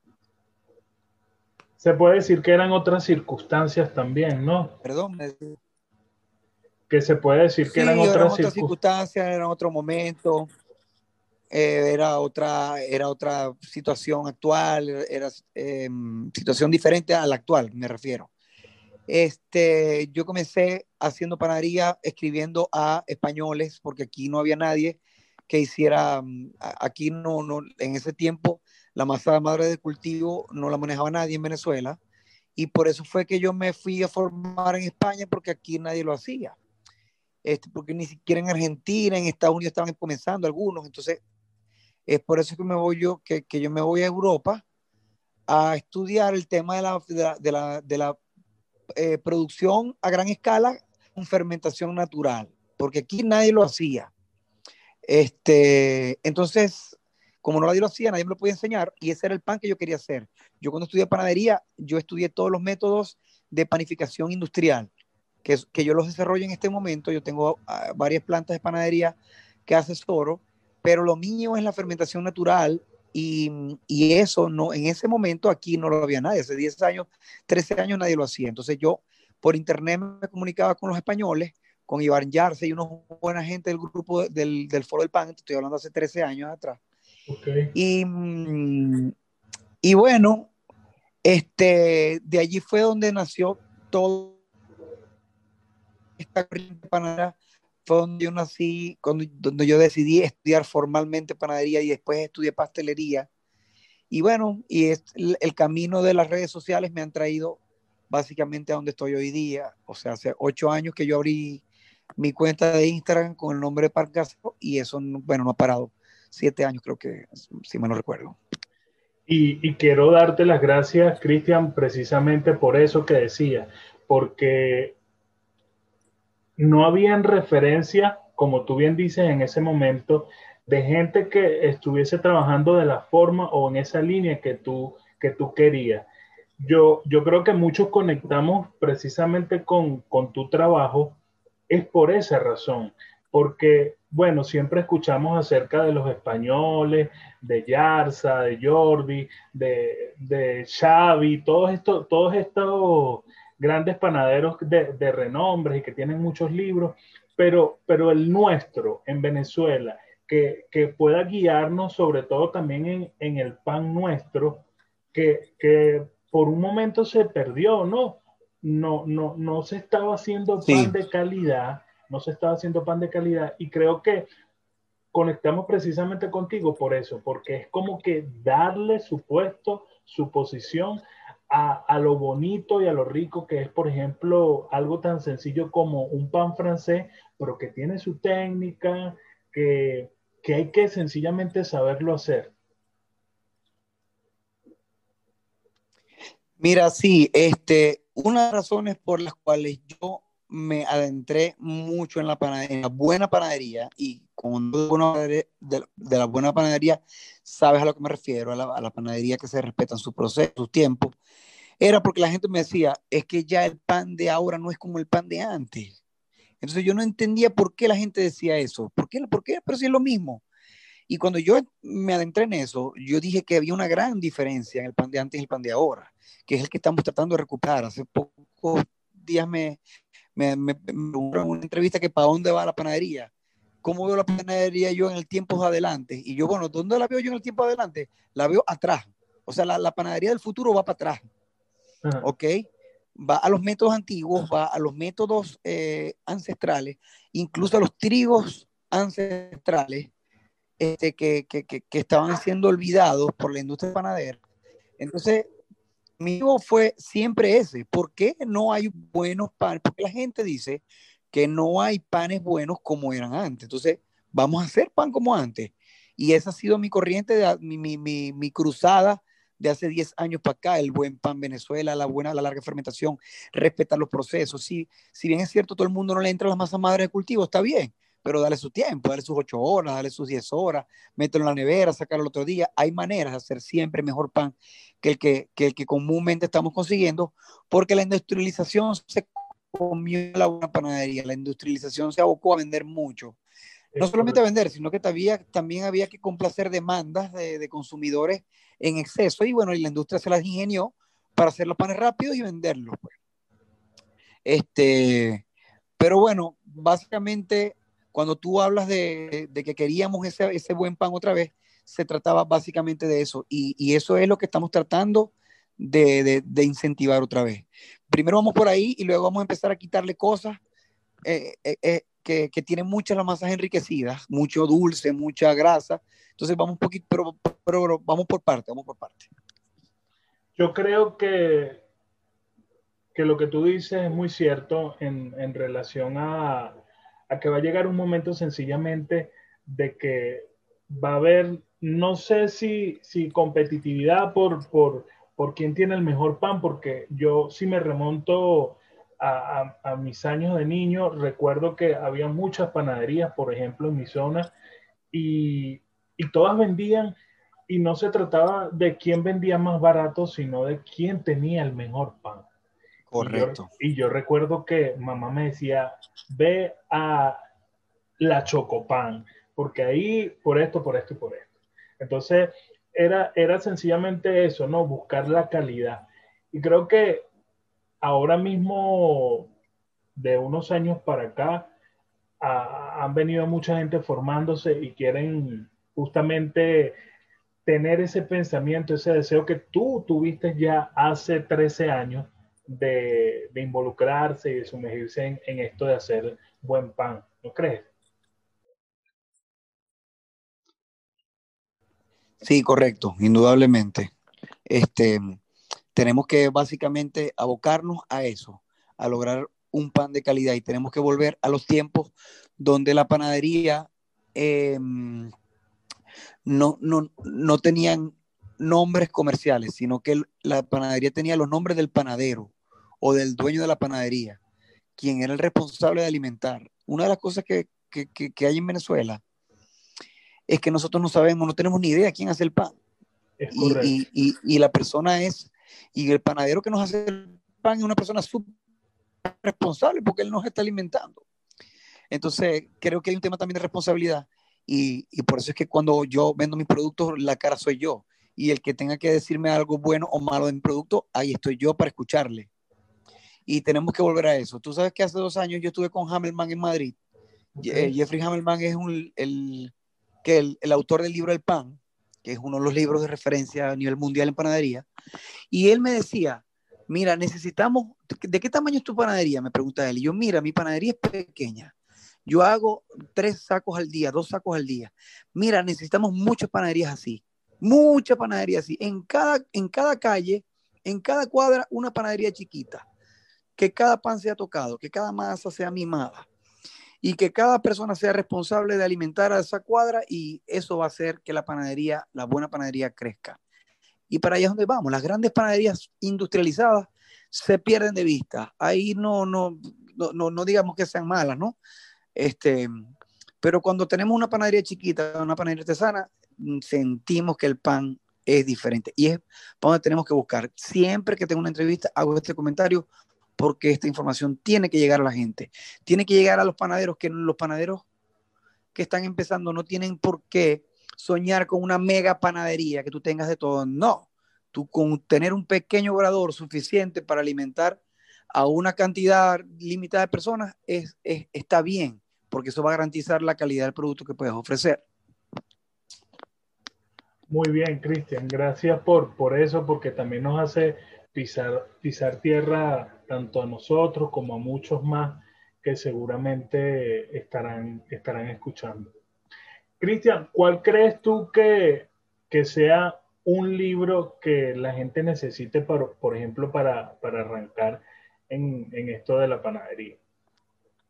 Se puede decir que eran otras circunstancias también, ¿no? Perdón. Que se puede decir que sí, eran otras, otras circunstancias, circunstancias, eran otro momento. Eh, era, otra, era otra situación actual, era eh, situación diferente a la actual, me refiero. Este, yo comencé haciendo panadería, escribiendo a españoles, porque aquí no había nadie que hiciera, aquí no, no, en ese tiempo la masa madre de cultivo no la manejaba nadie en Venezuela, y por eso fue que yo me fui a formar en España, porque aquí nadie lo hacía. Este, porque ni siquiera en Argentina, en Estados Unidos estaban comenzando algunos, entonces es por eso que me voy yo, que, que yo me voy a Europa a estudiar el tema de la, de la, de la, de la eh, producción a gran escala con fermentación natural, porque aquí nadie lo hacía. Este, entonces, como no nadie lo hacía, nadie me lo podía enseñar y ese era el pan que yo quería hacer. Yo cuando estudié panadería, yo estudié todos los métodos de panificación industrial, que, que yo los desarrollo en este momento. Yo tengo uh, varias plantas de panadería que asesoro pero lo mío es la fermentación natural y, y, eso no, en ese momento aquí no lo había nadie, hace 10 años, 13 años nadie lo hacía. Entonces yo por internet me comunicaba con los españoles, con Iván Yarse y unos buena gente del grupo del, del Foro del Pan, estoy hablando hace 13 años atrás. Okay. Y, y bueno, este, de allí fue donde nació todo esta panera fue donde yo nací, donde yo decidí estudiar formalmente panadería y después estudié pastelería. Y bueno, y es, el, camino de las redes sociales me han traído básicamente a donde estoy hoy día. O sea, hace ocho años que yo abrí mi cuenta de Instagram con el nombre de y eso, bueno, no ha parado. Siete años creo que, si me lo recuerdo. Y, quiero darte las gracias, Cristian, precisamente por eso que decía, porque no habían referencia, como tú bien dices en ese momento, de gente que estuviese trabajando de la forma o en esa línea que tú, que tú querías. Yo, yo creo que muchos conectamos precisamente con, con tu trabajo, es por esa razón, porque, bueno, siempre escuchamos acerca de los españoles, de Yarza, de Jordi, de, de Xavi, todos estos, todos estos grandes panaderos de, de renombre y que tienen muchos libros, pero, pero el nuestro en Venezuela, que, que pueda guiarnos sobre todo también en, en el pan nuestro, que, que, por un momento se perdió, ¿no? No, no, no se estaba haciendo pan de calidad, no se estaba haciendo pan de calidad y creo que conectamos precisamente contigo por eso, porque es como que darle su puesto, su posición a, lo bonito y a lo rico que es, por ejemplo, algo tan sencillo como un pan francés, pero que tiene su técnica, que, que hay que sencillamente saberlo hacer. Mira, sí, este, una de las razones por las cuales yo me adentré mucho en la, la buena panadería y con de, de, la buena panadería, sabes a lo que me refiero, a la, panadería que se respetan su proceso, su tiempo, era porque la gente me decía, es que ya el pan de ahora no es como el pan de antes. Entonces yo no entendía por qué la gente decía eso. ¿Por qué? ¿Por qué? Pero si es lo mismo. Y cuando yo me adentré en eso, yo dije que había una gran diferencia en el pan de antes y el pan de ahora, que es el que estamos tratando de recuperar. Hace pocos días me, me, me, una entrevista que para dónde va la panadería. ¿Cómo veo la panadería yo en el tiempo adelante? Y yo, bueno, ¿dónde la veo yo en el tiempo adelante? La veo atrás. O sea, la, la panadería del futuro va para atrás. ¿Ok? Va a los métodos antiguos, va a los métodos eh, ancestrales, incluso a los trigos ancestrales este, que, que, que, que, estaban siendo olvidados por la industria panadera. Entonces, mi fue siempre ese. ¿Por qué no hay buenos panes? Porque la gente dice que no hay panes buenos como eran antes. Entonces, vamos a hacer pan como antes. Y esa ha sido mi corriente, de, mi, mi, mi, mi cruzada de hace 10 años para acá, el buen pan Venezuela, la buena, la larga fermentación, respetar los procesos. Si, si bien es cierto, todo el mundo no le entra a las masas madres de cultivo, está bien, pero dale su tiempo, dale sus 8 horas, dale sus 10 horas, mételo en la nevera, sacarlo el otro día. Hay maneras de hacer siempre mejor pan que el que, que, el que comúnmente estamos consiguiendo, porque la industrialización se comió la buena panadería, la industrialización se abocó a vender mucho. No solamente a vender, sino que también, también había que complacer demandas de, de, consumidores en exceso y bueno, y la industria se las ingenió para hacer los panes rápidos y venderlos. Pues. Este, pero bueno, básicamente cuando tú hablas de, que queríamos ese, buen pan otra vez, se trataba básicamente de eso y, eso es lo que estamos tratando de, incentivar otra vez. Primero vamos por ahí y luego vamos a empezar a quitarle cosas eh, eh, eh, que, tienen muchas las masas enriquecidas, mucho dulce, mucha grasa. Entonces vamos un poquito, pero, pero, vamos por parte, vamos por parte. Yo creo que, que lo que tú dices es muy cierto en, en relación a, que va a llegar un momento sencillamente de que va a haber, no sé si, si competitividad por, por, por quién tiene el mejor pan, porque yo sí me remonto a, a, mis años de niño, recuerdo que había muchas panaderías, por ejemplo, en mi zona, y, y todas vendían, y no se trataba de quién vendía más barato, sino de quién tenía el mejor pan. Correcto. Y yo, y yo recuerdo que mamá me decía, ve a la Chocopan, porque ahí por esto, por esto y por esto. Entonces, era, era sencillamente eso, ¿no? Buscar la calidad. Y creo que ahora mismo, de unos años para acá, a, han venido mucha gente formándose y quieren justamente tener ese pensamiento, ese deseo que tú tuviste ya hace 13 años de, involucrarse y de sumergirse en, en, esto de hacer buen pan. ¿no crees? Sí, correcto, indudablemente. Este, tenemos que básicamente abocarnos a eso, a lograr un pan de calidad y tenemos que volver a los tiempos donde la panadería em, no, no, no tenían nombres comerciales, sino que la panadería tenía los nombres del panadero o del dueño de la panadería, quien era el responsable de alimentar. Una de las cosas que, que, que hay en Venezuela es que nosotros no sabemos, no tenemos ni idea quién hace el pan. Y, y, y, la persona es, y el panadero que nos hace el pan es una persona súper responsable porque él nos está alimentando. Entonces, creo que hay un tema también de responsabilidad y, y, por eso es que cuando yo vendo mis productos, la cara soy yo. Y el que tenga que decirme algo bueno o malo de mi producto, ahí estoy yo para escucharle. Y tenemos que volver a eso. Tú sabes que hace dos años yo estuve con Hammelman en Madrid. Eh, Jeffrey Hammelman es un, el, que el, el, autor del libro El Pan, que es uno de los libros de referencia a nivel mundial en panadería, y él me decía, mira, necesitamos, ¿de qué tamaño es tu panadería? Me pregunta él. Y yo, mira, mi panadería es pequeña. Yo hago tres sacos al día, dos sacos al día. Mira, necesitamos muchas panaderías así, muchas panaderías así. En cada, en cada calle, en cada cuadra, una panadería chiquita. Que cada pan sea tocado, que cada masa sea mimada y que cada persona sea responsable de alimentar a esa cuadra y eso va a hacer que la panadería, la buena panadería crezca. Y para allá es donde vamos. Las grandes panaderías industrializadas se pierden de vista. Ahí no, no, no, no, digamos que sean malas, ¿no? Este, pero cuando tenemos una panadería chiquita, una panadería artesana, mm, sentimos que el pan es diferente. Y es para donde tenemos que buscar. Siempre que tengo una entrevista, hago este comentario porque esta información tiene que llegar a la gente, tiene que llegar a los panaderos, que los panaderos que están empezando no tienen por qué soñar con una mega panadería que tú tengas de todo. No, tú con tener un pequeño obrador suficiente para alimentar a una cantidad limitada de personas es, está bien, porque eso va a garantizar la calidad del producto que puedes ofrecer. Muy bien, Cristian, gracias por, por eso, porque también nos hace pisar, pisar tierra tanto a nosotros como a muchos más que seguramente estarán, estarán escuchando. Cristian, ¿cuál crees tú que, que, sea un libro que la gente necesite, por, por ejemplo, para, para arrancar en, en, esto de la panadería?